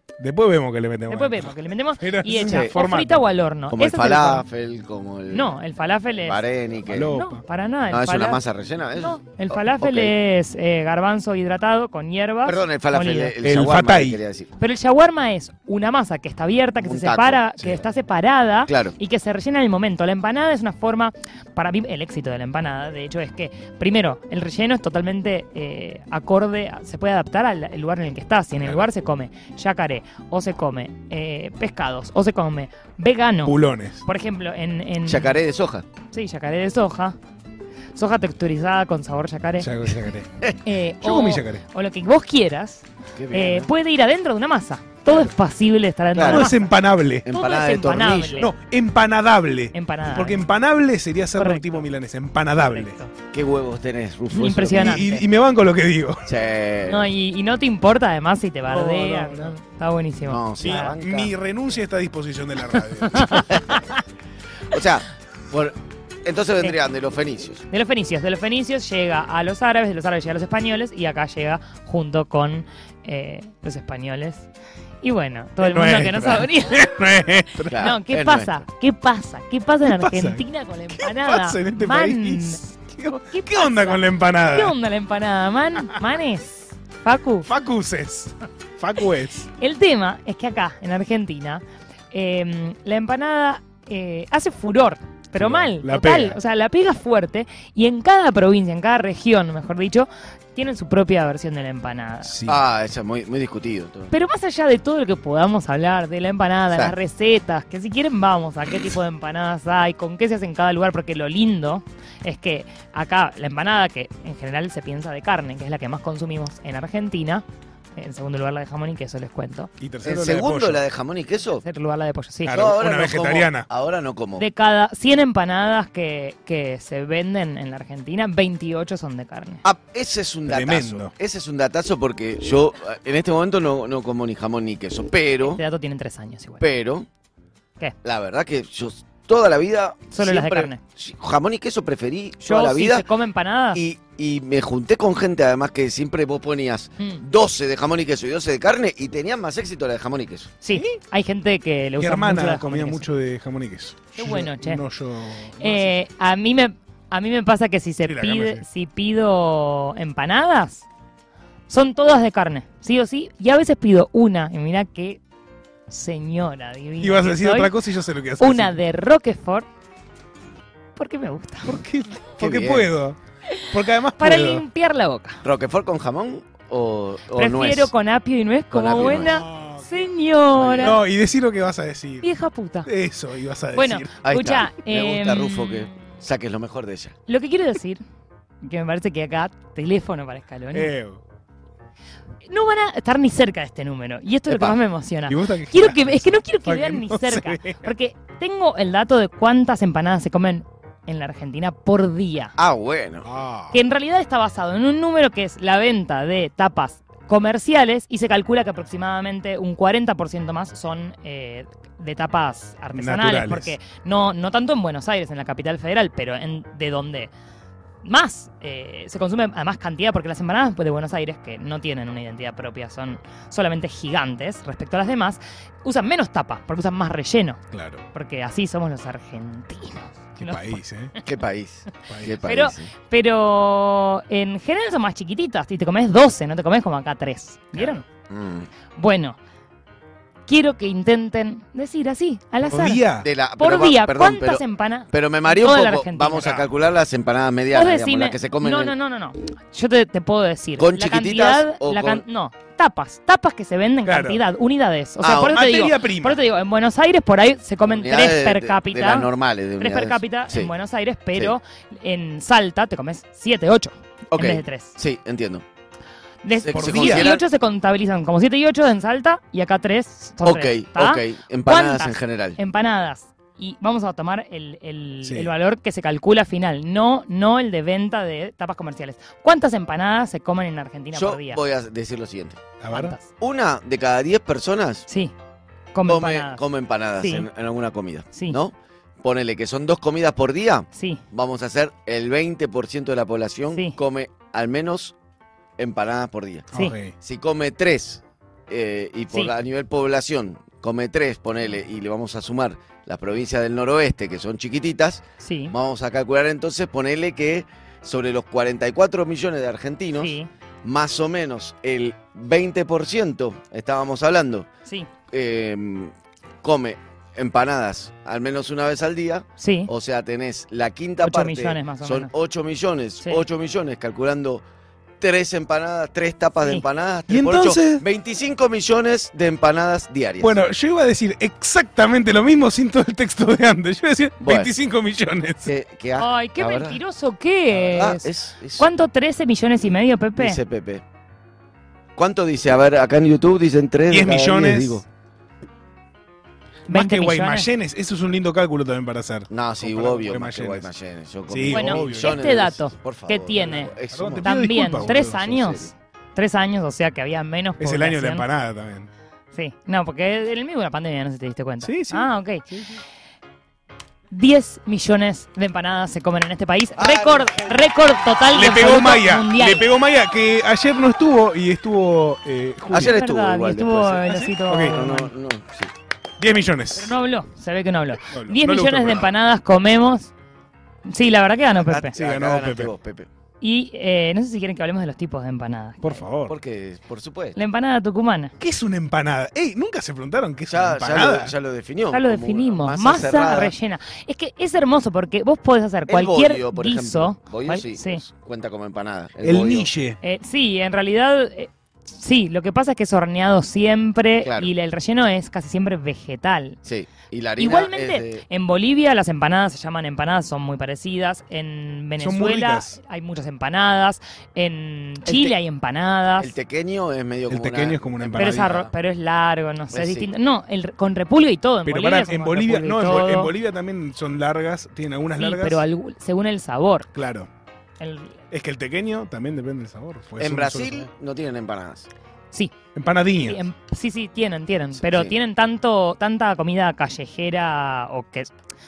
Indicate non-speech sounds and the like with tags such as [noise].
Después vemos que le metemos. Después vemos que le metemos Pero y es hecha un o formato. frita o al horno. Como el Ese es el form- falafel, como el. no, el falafel es... Bareni, que. Faló. No, No, para nada. el es una fala- masa rellena. ¿es? No, el Oh, falafel ok. es eh, garbanzo hidratado con hierbas. Perdón, el falafel. molido. El, El shawarma, fatay. que quería decir. Pero el shawarma es una masa que está abierta, que Un se taco, separa, sí. que está separada Claro. y que se rellena en el momento. La empanada es una forma, para mí el éxito de la empanada, de hecho, es que primero, el relleno es totalmente eh, acorde, a- se puede adaptar al al lugar en el que estás. Si en el Claro. lugar se come yacaré, o se come eh, pescados, o se come vegano. Pulones. Por ejemplo, en... en Yacaré de soja. Sí, yacaré de soja. Soja texturizada con sabor yacaré. Ya- yacaré. eh, Yo o- comí yacaré. o lo que vos quieras. Qué bien. Eh, ¿eh? puede ir adentro de una masa. Todo es pasible estar adentro Claro. No de una es masa. [laughs] empanable. todo Empanada es de empanable. tornillo. No, empanadable. Empanada. em- Porque empanable sería ser un Correcto. tipo milanesa. Empanadable. Correcto. Qué huevos tenés, Rufo. eso Impresionante. Y, y- y me van con lo que digo. lo- Sí. No, y, y no te importa además si te no, bardean. no. Está buenísimo. No, sí, Mi- la banca. mi renuncia está a disposición de la radio. [laughs] O sea, por- entonces vendrían de los fenicios. De los fenicios. De los fenicios llega a los árabes, de los árabes llega a los españoles y acá llega junto con eh, los españoles. Y bueno, todo el mundo que [laughs] no Nuestra. sabría. Nuestra. Claro, no, ¿qué es pasa? nuestro. ¿Qué pasa? ¿Qué pasa en ¿Qué pasa? Argentina con la ¿Qué empanada? pasa en este Man, país? ¿Qué, ¿Qué qué onda pasa? con la empanada? ¿Qué onda la empanada, [laughs] man? Manes, Facu. Facuses. Facues. El tema es que acá, en Argentina, eh, la empanada eh, hace furor, pero Furor. mal, La total. pega. O sea, la pega fuerte y en cada provincia, en cada región, mejor dicho, tienen su propia versión de la empanada. Sí. Ah, eso es muy, muy discutido. todo. Pero más allá de todo lo que podamos hablar, de la empanada, Sí. las recetas, que si quieren vamos a qué tipo de empanadas hay, con qué se hace en cada lugar, porque lo lindo es que acá la empanada, que en general se piensa de carne, que es la que más consumimos en Argentina, en segundo lugar la de jamón y queso, les cuento. y ¿En tercero la de segundo pollo. la de jamón y queso? tercer lugar la de pollo, sí. Claro, una vegetariana. Como, ahora no como. De cada 100 empanadas que, que se venden en la Argentina, 28 son de carne. Ah, ese es un datazo. Tremendo. Ese es un datazo porque yo eh, en este momento no, no como ni jamón ni queso. Pero, Este dato tiene 3 años igual. pero. ¿Qué? La verdad que yo toda la vida. Solo las de siempre- carne. sí, Jamón y queso preferí Yo, toda la si vida. se come empanadas, Y, y me junté con gente además que siempre vos ponías mm, 12 de jamón y queso y 12 de carne y tenían más éxito la de jamón y queso. sí, hay gente que le Mi gusta mucho hermana la comía jamonesa. mucho de jamón y queso. Qué Yo- bueno, che. No, yo. no Eh, a mí me a mí me pasa que si se Sí, la carne, pide sí. si pido empanadas son todas de carne, sí o sí, y a veces pido una y mira qué señora sé. divina. Ibas a que decir soy. otra cosa y yo sé lo que haces. una de Roquefort porque me gusta. ¿Por qué? Qué Porque bien. puedo. Porque además Para puedo. limpiar la boca. ¿Roquefort con jamón o, o Prefiero nuez? con apio y nuez Con como apio y buena No, señora. No, y decir lo que vas a decir. Vieja puta. Eso ibas a decir. Bueno, Ahí escucha. está. Me gusta, em, Rufo, que saques lo mejor de ella. Lo que quiero decir, que me parece que acá teléfono para escalones, Eh, no van a estar ni cerca de este número. Y esto es lo Epa. que más me emociona. y vos estás Quiero que, es que no quiero que Para que vean ni no se cerca. vea. Porque tengo el dato de cuántas empanadas se comen en la Argentina por día. Ah, bueno. Ah. Que en realidad está basado en un número que es la venta de tapas comerciales y se calcula que aproximadamente un 40% más son eh, de tapas artesanales. Naturales. Porque no, no tanto en Buenos Aires, en la capital federal, pero en, de donde más eh, se consume, además cantidad, porque las empanadas pues, de Buenos Aires, que no tienen una identidad propia, son solamente gigantes respecto a las demás, usan menos tapas, porque usan más relleno, Claro. porque así somos los argentinos. Qué ¿no? país, ¿eh? Qué país. País. Qué país. eh. Pero- sí. Pero en general son más chiquititas. Y te comes 12, no te comes como acá 3. ¿Vieron? Mm. Bueno, quiero que intenten decir así, al azar. Día. De la- Por pero va- día, perdón, ¿cuántas pero, empanadas? pero me mareo Toda la un poco. Argentina. Vamos a Pará. calcular las empanadas medianas, Vos digamos, decime- las que se comen. No, en- no, no, no, no. Yo te, te puedo decir. ¿Con la chiquititas cantidad, o la con- can- No, tapas. Tapas que se venden Claro. cantidad, unidades. O sea, Ah, por eso te digo. Materia prima. Por eso te digo, en Buenos Aires por ahí se comen Unidades 3 de- per de- cápita. De, las normales. De 3 per unidades. cápita Sí, en Buenos Aires, pero en Salta te comes 7, 8 ok. en vez de 3. Sí, entiendo. Des- Se- por se siete y consideran- 8 se contabilizan como 7 y 8 en Salta y acá 3 son Ok, tres, ¿tá? ok. Empanadas ¿Cuántas? en general. Empanadas. Y vamos a tomar el, el- Sí. el valor que se calcula final, no, no el de venta de tapas comerciales. ¿Cuántas empanadas se comen en Argentina Yo por día? voy a decir lo siguiente. A ver. ¿Cuántas? Una de cada diez personas Sí, come, come, empanadas. come empanadas Sí. en, en alguna comida. Sí. ¿No? Ponele que son dos comidas por día. Sí, Vamos a hacer el 20% de la población Sí. come al menos empanadas por día. sí. Ok. Si come tres eh, y por, Sí. a nivel población come tres, ponele, y le vamos a sumar las provincias del noroeste que son chiquititas, sí, vamos a calcular entonces, ponele que sobre los 44 millones de argentinos, sí, más o menos el 20%, estábamos hablando, sí, eh, come empanadas al menos una vez al día. sí. O sea, tenés la quinta Ocho parte. millones, más o son menos. 8 millones. Sí. 8 millones, calculando tres empanadas, tres tapas de Sí. empanadas. Y tres por ocho, entonces- 25 millones de empanadas diarias. Bueno, yo iba a decir exactamente lo mismo sin todo el texto de antes. Yo iba a decir Bueno. 25 millones. Que- que ha- Ay, qué la verdad- mentiroso la que verdad Ah, es. es- es- ¿Cuánto? ¿13 millones y medio, Pepe? Dice Pepe. ¿Cuánto dice? A ver, acá en YouTube dicen 3 10 millones. digo. Más que 20 millones. Guaymayenes. Eso es un lindo cálculo también para hacer. No, sí, Comparado obvio. con más que Guaymallén. Guaymallén, yo Sí, comí Bueno, obvio. millones este de dato veces, por favor, que tiene Perdón, es un te montón. pido También, disculpas, tres boludo, años. Tres años, o sea que había menos Es el año de la población. empanada también. Sí, no, porque en el medio de la pandemia, no sé si te diste cuenta. Sí, sí. Ah, ok. 10 millones de empanadas se comen en este país. Récord, récord total Ah, Le y pegó absoluto Maya. mundial. Le pegó Maya, que ayer no estuvo y estuvo. Eh, Julio. Ayer Es estuvo verdad, igual y estuvo después, ¿eh? el ¿Ah, sí? osito- Ok, No, no, no, sí. 10 millones. Pero no habló, se ve que no habló. No habló. 10 No le gustó, millones de pero- empanadas comemos. Sí, la verdad que ganó Pepe. Ah, Sí, acá ganó ganaste Pepe. vos, Pepe. Y eh, no sé si quieren que hablemos de los tipos de empanadas. Por favor. Porque, por supuesto. La empanada tucumana. ¿Qué es una empanada? Ey, nunca se preguntaron qué es una Ya, ya lo, empanada. ya lo definió. Ya lo como definimos, una masa, cerrada. rellena. Es que es hermoso porque vos podés hacer El cualquier bollo, por guiso. Ejemplo. Bollo cual- sí, sí. pues, cuenta como empanada. el bollo. niche. Eh, sí, en realidad, eh, sí, lo que pasa es que es horneado siempre Claro. y la- el relleno es casi siempre vegetal. Sí, y la harina Igualmente, es de- en Bolivia las empanadas se llaman empanadas, son muy parecidas. En muy Venezuela ricas. hay muchas empanadas. En Chile te- hay empanadas. El tequeño es medio El como una... tequeño es como una Pero es, empanadita. arro- pero es largo, no sé, Pues es sí. distinto. No, el- con repulga y todo. En Pero Bolivia pará, hacemos en con Bolivia, repulga no, y en, Bo- en todo. Bolivia también son largas, tienen algunas Sí, largas. pero algún- según el sabor. Claro. El- Es que el tequeño también depende del sabor. pues es En un Brasil solo sabor. no tienen empanadas. sí, Empanadinha. Sí, em- sí, sí, tienen, tienen. Sí, pero sí. tienen tanto, tanta comida callejera o que.